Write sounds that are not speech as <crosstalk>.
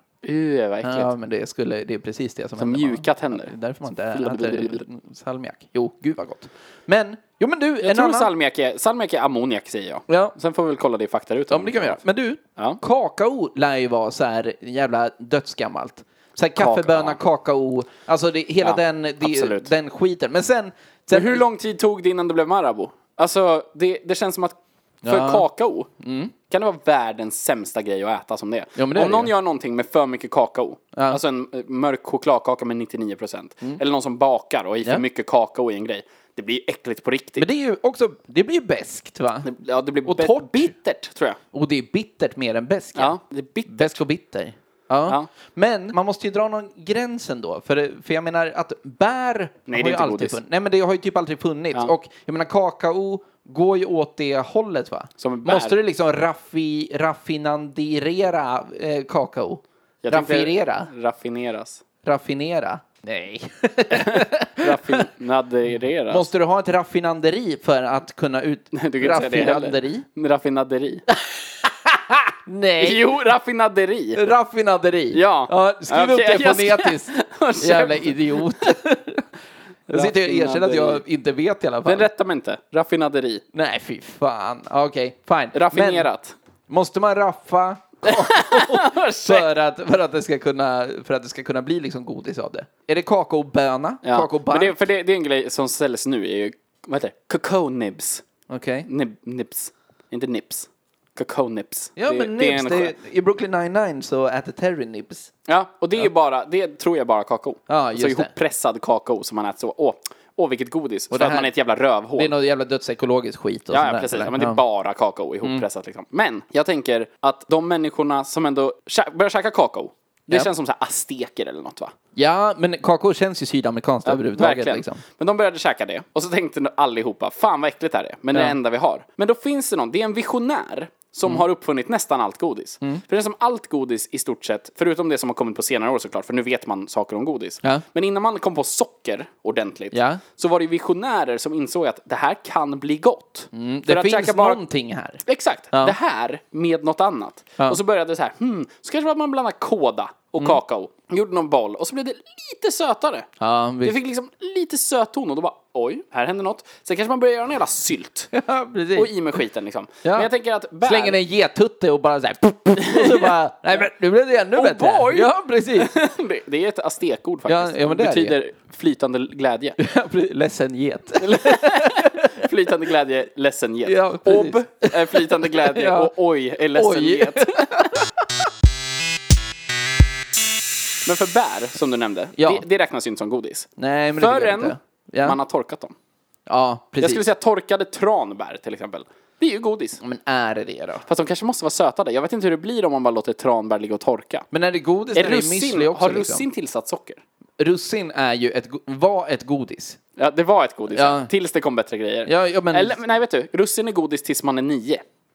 Uh, vad äckligt. Ja, men det, skulle, det är precis det som Som händer. mjuka tänder. Det är därför man inte äter salmiak. Jo, gud vad gott. Men, jo men du, Jag en tror annan... salmiak är, salmiak är ammoniak säger jag. Ja. Sen får vi väl kolla det i faktarutan. Ja, men det kan vi göra. Men du, Ja. kakao lär ju vara så här jävla dödsgammalt. Så här kaffeböna, kakao, alltså det, hela Ja, den, det, absolut. den skiten. Men sen... sen Men hur lång tid tog det innan det blev Marabou? Alltså, det, det känns som att för Ja. Mm. kakao kan det vara världens sämsta grej att äta som det är. Ja, men det är Om det någon ju. gör någonting med för mycket kakao, alltså en eh, mörk chokladkaka med 99%, eller någon som bakar och har i för Mm. Ja. mycket kakao i en grej, det blir ju äckligt på riktigt. Men det är ju också, det blir ju beskt va? ja, det blir och bet- torrt. bittert, tror jag. Och det är bittert mer än beskt. Ja, det är bittert. Besk och bitter. Ja. Ja. Men man måste ju dra någon gräns ändå. För, för jag menar att bär det är har ju inte alltid godis. funnits. Nej men det har ju typ aldrig funnits. Ja. Och jag menar kakao går ju åt det hållet va? Som ett bär. måste du liksom raffi, raffinandirera eh, kakao? Jag tänkte Raffinera? Raffineras. Raffinera? Nej. <laughs> Raffinadereras. måste du ha ett raffinaderi för att kunna ut... <laughs> Du kan inte säga det heller. raffinaderi? Raffinaderi. Nej. <laughs> Jo, <laughs> raffinaderi. Raffinaderi. Ja. skriv Okej, upp det <laughs> jag ska- fonetiskt. Ursäkta. Jävla <laughs> idiot. jag sitter och erkänner att jag Raffinaderi. inte vet i alla fall. Den rättar mig inte. Raffinaderi. Nej, fy fan. Ja, Okej, fine. Raffinerat. Men måste man <laughs> raffa för att, för, att det ska kunna, för att det ska kunna bli liksom godis av det? Är det kakaoböna? Ja. Kakaobark? Men det, för det, det är en grej som säljs nu, är ju, vad heter det? Cocoa nibs. Okej. Nib, nibs. Inte nips. Cacao nips. Ja, Det- men det är nibs. en Det är skön- I Brooklyn 99 så äter Terry nibs. Ja, och det är ju bara, det tror jag bara kakao. Ja, just så det. ihoppressad kakao som man äter så, åh, åh vilket godis. Och det för att här- man är ett jävla rövhål. Det är något jävla dödsekologiskt skit och Ja, sånt ja där, precis. eller? Mm. Ja, men det är bara kakao ihoppressat liksom. Men jag tänker att de människorna som ändå kä- börjar käka kakao, det Ja. känns som så här azteker eller något va? Ja, men kakao känns ju sydamerikanskt överhuvudtaget. Verkligen. Liksom. Men de började käka det och så tänkte allihopa, fan vad äckligt det här är, men det är det enda vi har. Men då finns det någon, det är en visionär som Mm. har uppfunnit nästan allt godis. För det är som allt godis i stort sett, förutom det som har kommit på senare år såklart, för nu vet man saker om godis. Ja. Men innan man kom på socker ordentligt, Ja. så var det ju visionärer som insåg att det här kan bli gott. För Mm, Det att finns käka bara- någonting här. Exakt, Ja. det här med något annat. Ja. Mm. Och så började det så här, hmm, så kanske det var att man blandade kåda och kakao. Gjorde någon boll och så blev det lite sötare. Ja, Det visst. fick liksom lite söt ton och då bara oj, här hände något. Sen kanske man börjar göra en jävla sylt Ja, precis. och i med skiten liksom. <laughs> Ja. Men jag tänker att bär... Slänger en getutte och bara så här... pop, pop, och så <laughs> bara, nej men nu blev det ännu Oh bättre. boy! Ja, precis. det, <laughs> det är ett aztekord faktiskt. Ja, ja, men det är det ju. betyder flytande glädje. Ja, precis. Ledsen get. Flytande glädje, ledsen get. Ja, precis. Ob är flytande glädje Ja. och oj är ledsen Oj. get. <laughs> Men för bär, som du nämnde, Ja. det, det räknas ju inte som godis. Nej, men det tycker jag Förrän inte. Ja. man har torkat dem. ja, precis. Jag skulle säga torkade tranbär till exempel. Det är ju godis. Men är det det då? Fast de kanske måste vara sötade. Jag vet inte hur det blir om man bara låter tranbär ligga och torka. Men är det godis Är eller är det müsli russin, också? har russin liksom? tillsatt socker? russin är ju ett, go- var ett godis. Ja, det var ett godis. Ja. Tills det kom bättre grejer. Ja, ja, men- Eller, nej, vet du. Russin är godis tills man är nio.